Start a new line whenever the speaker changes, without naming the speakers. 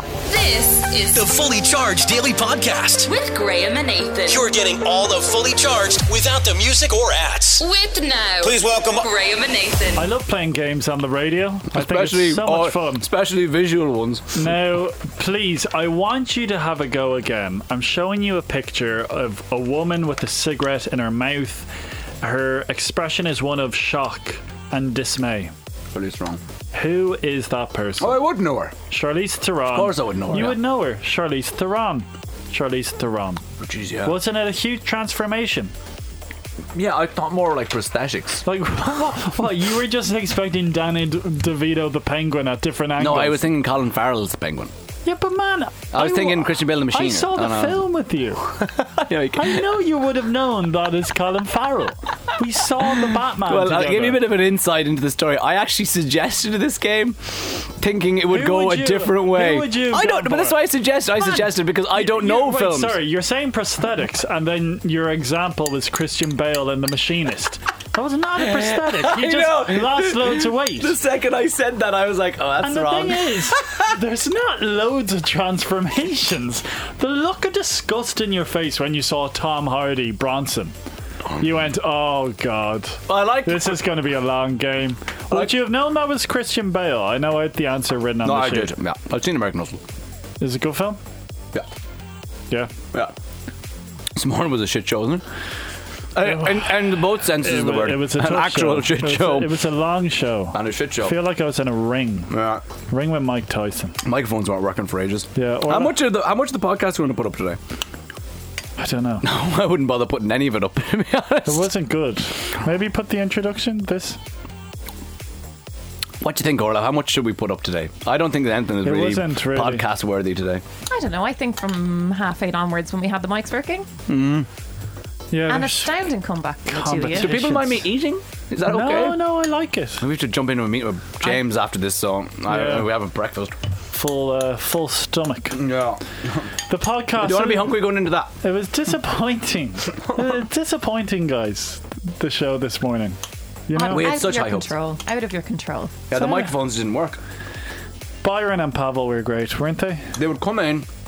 This is
The Fully Charged Daily Podcast.
with Graham and Nathan.
You're getting all of Fully Charged without the music or ads.
with now.
Please welcome.
Graham and Nathan.
I love playing games on the radio. I think
especially
it's so much
or-
fun.
especially visual ones.
Now, please, I want you to have a go again. I'm showing you a picture of a woman with a cigarette in her mouth. Her expression is one of shock and dismay.
But it's wrong.
Who is that person?
Oh, I would know her.
Charlize Theron. Of
course I would know her,
You
yeah.
would know her. Charlize Theron. Charlize Theron.
Oh, Jeez, yeah.
Wasn't it a huge transformation?
Yeah, I thought more like prosthetics.
Like, what? You were just expecting Danny D- DeVito the penguin at different angles.
No, I was thinking Colin Farrell's penguin.
Yeah, but man,
I was thinking Christian Bale the Machine.
I saw the
Oh, no.
film with you.
Yeah, like-
I know you would have known that is Colin Farrell. We saw the Batman.
Well, I'll
together.
give you a bit of an insight into the story. I actually suggested this game, thinking it would
Who
go
would
a
you-
different
who
way.
would you have
I
gone
don't, but that's
for?
why I suggested. I
Man,
suggested because I
you-
don't
you-
know
wait,
films.
Sorry, you're saying prosthetics, and then your example was Christian Bale and The Machinist. That was not a prosthetic. You
I
just
know.
lost loads of weight.
The second I said that, I was like, "Oh, that's
and the
wrong."
thing is, there's not loads of transformations. The look of disgust in your face when you saw Tom Hardy Bronson. You went, oh god.
I like.
This is going to be a long game. Would
Like-
you have known that was Christian Bale? I know I had the answer written on
no,
the
I
sheet.
did. Yeah, I've seen American Hustle.
Is it a good film?
Yeah,
Yeah.
yeah. This morning was a shit show, wasn't it? Uh, and, and the both senses
It,
of the
wa-
word.
it was a
an
tough show.
actual shit
it was,
show.
It was a long show.
and a shit
I
show.
feel like I was in a ring.
yeah.
Ring with Mike Tyson.
Microphones weren't working for ages.
Yeah, or-
How much of the how much of the podcast are we going to put up today?
I don't know.
I wouldn't bother putting any of it up. To be honest.
It wasn't good. Maybe put the introduction. This.
What do you think, Orla? How much should we put up today? I don't think that anything is
It
really,
wasn't really.
podcast worthy today.
I don't know. I think from half eight onwards, when we had the mics working,
Yeah.
an
there's-
astounding comeback from the two of
Competition.
you.
People mind me
eating? Is that
no,
okay?
no, I like it.
We should jump in and meet with James after this, so
Yeah.
I, we have a breakfast.
Full, uh, full stomach.
Yeah.
The podcast.
Do you want to be hungry going into that?
It was disappointing. Uh, disappointing, guys. The show this morning. You know,
We had
out
such
of your
high hopes.
control. Out of your control.
Yeah, the
Fair.
microphones didn't work.
Byron and Pavel were great, weren't they?
They would come in.